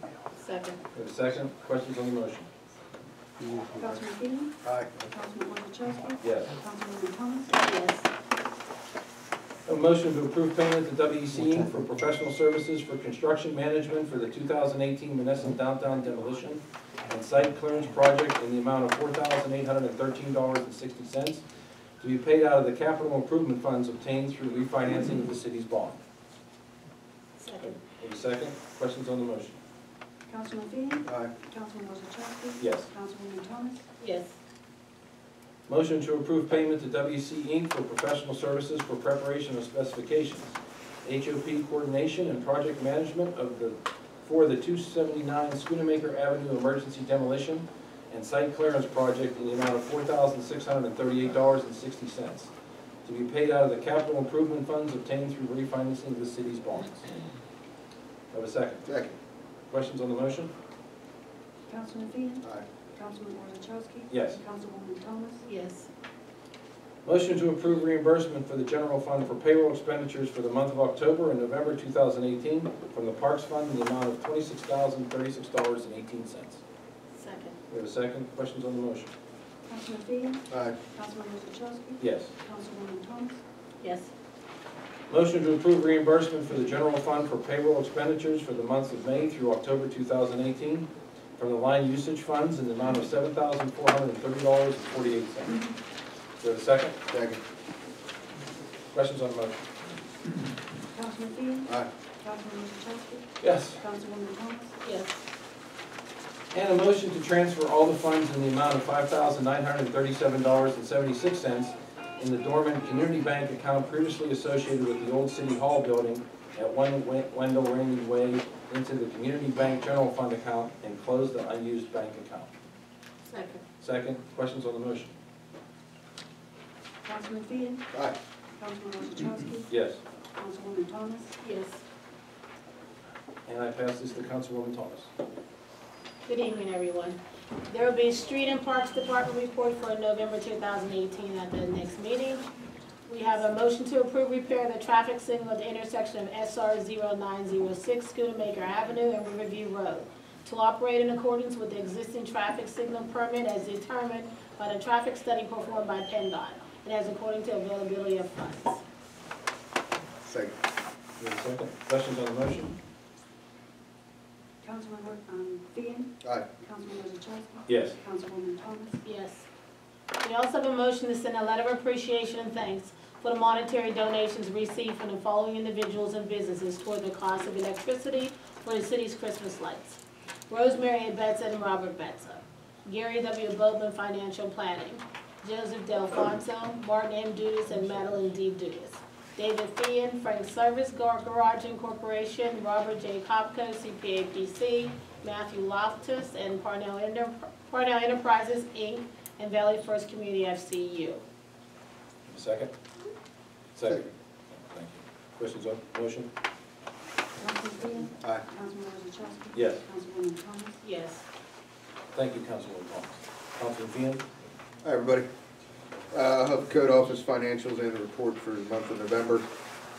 Second. We have a second, questions on the motion? Councilman Finn, Aye. Councilman Orzachowski, Yes. Councilwoman Thomas, Yes. A motion to approve payment to WEC Inc. for professional services for construction management for the 2018 Menneson Downtown demolition and site clearance project in the amount of $4,813.60 to be paid out of the capital improvement funds obtained through refinancing of the city's bond. Second. Any second, questions on the motion? Councilman Finn, Aye. Councilman Orzachowski, Yes. Councilwoman Thomas, Yes. Motion to approve payment to WC Inc. for professional services for preparation of specifications, HOP coordination and project management of the, for the 279 Schoonamaker Avenue Emergency Demolition and Site Clearance Project in the amount of $4,638.60 to be paid out of the capital improvement funds obtained through refinancing of the city's bonds. Have a second. Second. Questions on the motion? Councilman Finn, Aye. Councilman Orzachowski. Yes. Councilwoman Thomas, Yes. Motion to approve reimbursement for the general fund for payroll expenditures for the month of October and November 2018 from the Parks Fund in the amount of $26,036.18. Second. We have a second, questions on the motion? Councilman Finn, Aye. Councilman Orzachowski, Yes. Councilwoman Thomas, Yes. Motion to approve reimbursement for the general fund for payroll expenditures for the months of May through October 2018 from the line usage funds in the amount of $7,430.48. Do we have a second? Second. Questions on the motion? Councilman Finn, Aye. Councilman Orzachowski, Yes. Councilwoman Thomas, Yes. And a motion to transfer all the funds in the amount of five thousand nine hundred and thirty-seven dollars and seventy-six cents in the dormant community bank account previously associated with the old city hall building at one Wen- Wendell Rainey Way into the community bank general fund account and close the unused bank account. Second. Second, questions on the motion? Councilman Finn, Aye. Councilman Orzachowski, Yes. Councilwoman Thomas, Yes. And I pass this to Councilwoman Thomas. Good evening, everyone. There will be Street and Parks Department report for November 2018 at the next meeting. We have a motion to approve repair of the traffic signal at the intersection of SR 0906 Schoonamaker Avenue and Riverview Road to operate in accordance with the existing traffic signal permit as determined by the traffic study performed by PennDOT and as according to availability of funds. Second. You have a second? Questions on the motion? Councilman, Or- um, Finn, Aye. Councilman Orzachowski. Yes. Councilwoman Thomas, Yes. We also have a motion to send a letter of appreciation and thanks for the monetary donations received from the following individuals and businesses toward the cost of electricity for the city's Christmas lights. Rosemary A. Betza and Robert Betza. Gary W. Boatman, Financial Planning. Joseph Delfonso, Martin M. Dudas, and Madeline D. Dudas. David Fien, Frank Service Gar- Garage Incorporation, Robert J. Kopko, CPA PC, Matthew Loftus, and Parnell Enter- Parnell Enterprises, Inc., and Valley First Community FCU. You have a Second? Second. Thank you. Questions on the motion? Councilman Finn, Aye. Councilman Orzachowski. Yes. Councilwoman Thomas, Yes. Thank you, Councilwoman Thomas. Councilman Fian? Hi, everybody. Uh, Hub Code Office Financials and the report for the month of November.